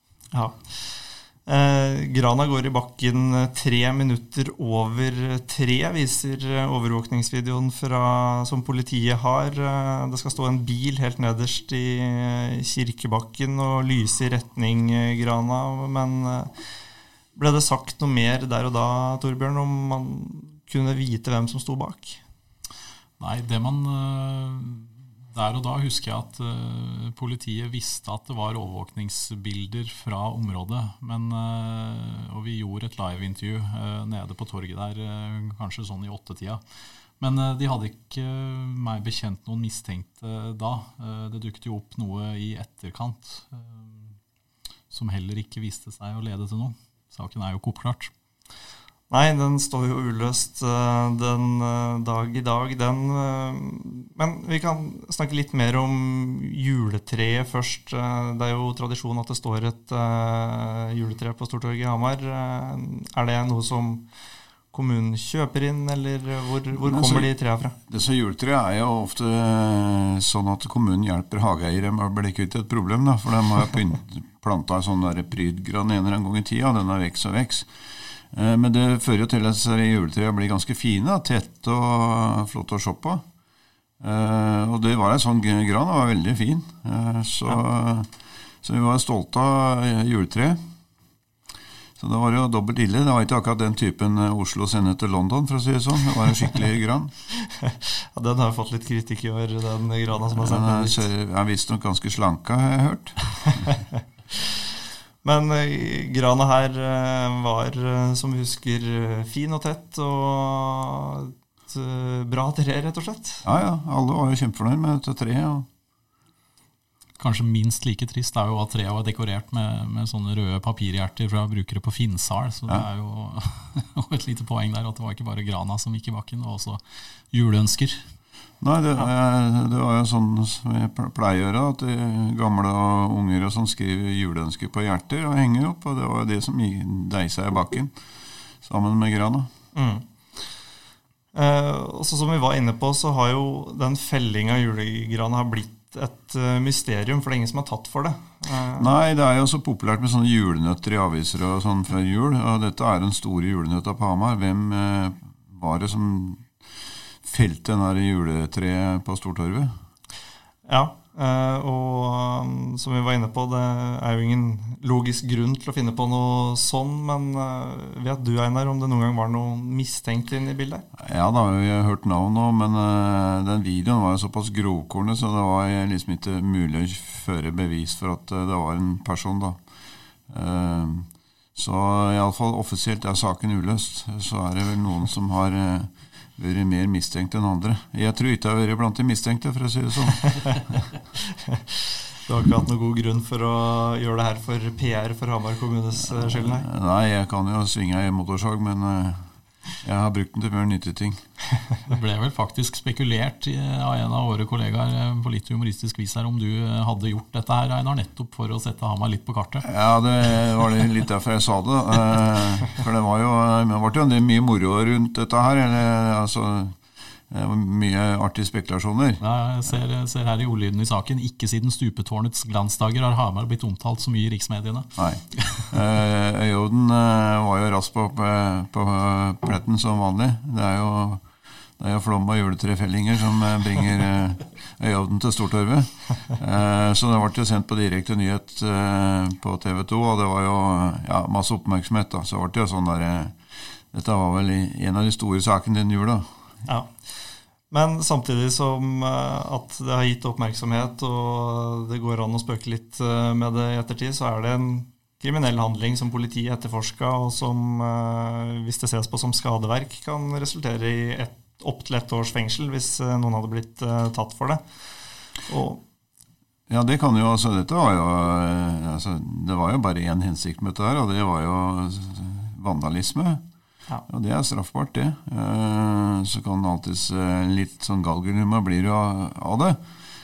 Ja. Eh, grana går i bakken tre minutter over tre, viser eh, overvåkningsvideoen fra, som politiet har. Eh, Det skal stå en bil helt nederst i eh, kirkebakken og lyse i retning grana. Men ble det sagt noe mer der og da, Torbjørn, om man kunne vite hvem som sto bak? Nei, det man Der og da husker jeg at uh, politiet visste at det var overvåkningsbilder fra området. Men, uh, og vi gjorde et liveintervju uh, nede på torget der kanskje sånn i åttetida. Men de hadde ikke meg bekjent noen mistenkte da. Det dukket jo opp noe i etterkant som heller ikke viste seg å lede til noe. Saken er jo ikke oppklart. Nei, den står jo uløst eh, den eh, dag i dag, den. eh, Men vi kan snakke litt mer om juletreet først. Det er jo tradisjon at det står et juletre på Stortorget i Hamar. Er det noe som kommunen kjøper inn, eller hvor, hvor kommer så- de trærne fra? Disse juletrærne er jo ofte sånn at kommunen hjelper hageeiere med å bli kvitt et problem. Da, for de har planta en sånn prydgran en eller annen gang i tida, og den har vokst og vokst. Eh, Men det fører jo til at juletreet blir ganske fine, tette og flotte å se på. Eh, Og det var en sånn gran, den var veldig fin. Så, Så, så vi var stolte av eh, juletreet. Så det var jo dobbelt ille. Det var ikke akkurat den typen eh, Oslo sender til London, for å si det sånn. Det var en skikkelig gran. Ja, den har jo fått litt kritikk i år, den grana som har sendt er, den dit. ser- er visstnok ganske slanka, har jeg hørt. Men eh, grana her eh, var, eh, som vi husker, fin og tett og et bra tre, rett og slett. Ja, ja. Alle var jo kjempefornøyd med dette treet. og Kanskje minst like trist er jo at treet var dekorert med, med sånne røde papirhjerter fra brukere på Finnsal. Så det er jo et lite poeng der at det var ikke bare grana som gikk i bakken, det var også juleønsker. Nei, det, eh, det var jo sånn som jeg pleier å gjøre, at gamle og unger og sånn skriver juleønsker på hjerter og henger opp, og det var jo det som deisa i bakken sammen med grana. Mm. Eh, Som vi var inne på, så har jo den fellinga av julegrana blitt et uh, mysterium, for det er ingen som har tatt for det. Uh, Nei, det er jo så populært med sånne julenøtter i aviser og sånn før jul. Og dette er den store julenøtta på Hamar. Hvem var det som felte den juletreet på Stortorvet? Ja, Uh, og um, som vi var inne på, det er jo ingen logisk grunn til å finne på noe sånn. Men uh, vet du, Einar, om det noen gang var noe mistenkt inne i bildet? Ja, da har vi hørt navn nå, men uh, den videoen var jo såpass grovkornet, så det var liksom ikke mulig å føre bevis for at det var en person, da. så iallfall offisielt er saken uløst. Så er det vel noen som har vært mer mistenkt enn andre. Jeg tror ikke jeg har vært blant de mistenkte, for å si det sånn. du har ikke hatt noen god grunn for å gjøre det her for PR for Hamar kommunes eh, skyld, nei? Nei, jeg kan jo svinge ei motorsag, men eh, jeg har brukt den til mer nyttige ting. Det ble vel faktisk spekulert av en av våre kollegaer eh, på litt humoristisk vis her om du eh, hadde gjort dette her, Einar, nettopp for å sette Hamar litt på kartet? Ja, det var litt derfor jeg sa det. Eh, for det var jo, det ble jo mye moro rundt dette her. Eller, altså det mye artige spekulasjoner. Ja, jeg ser, ser, her i ordlyden i saken ikke siden stupetårnets glansdager har Hamar blitt omtalt så mye i riksmediene. Nei. Eh, Øyoden eh, var jo raskt på, på, pletten som vanlig. Det er jo, det er jo flom av juletrefellinger som eh, bringer eh, Øyoden til Stortorvet. Eh, så det ble jo sendt på direkte nyhet eh, på TV 2, og det var jo ja, masse oppmerksomhet. da. Så det ble jo sånn der, Dette var vel en av de store sakene den jula. Ja. Men samtidig som eh, at det har gitt oppmerksomhet, og det går an å spøke litt eh, med det i ettertid, så er det en kriminell handling som politiet etterforska, og som, eh, hvis det ses på som skadeverk, kan resultere i et, opptil ett års fengsel hvis noen hadde blitt tatt for det. Og ja, det kan jo altså Dette var jo altså, Det var jo bare én hensikt med dette her, og det var jo vandalisme. Ja. Og det er straffbart, det. Eh, så kan det alltids eh, litt sånn galgenhumor blir jo av det.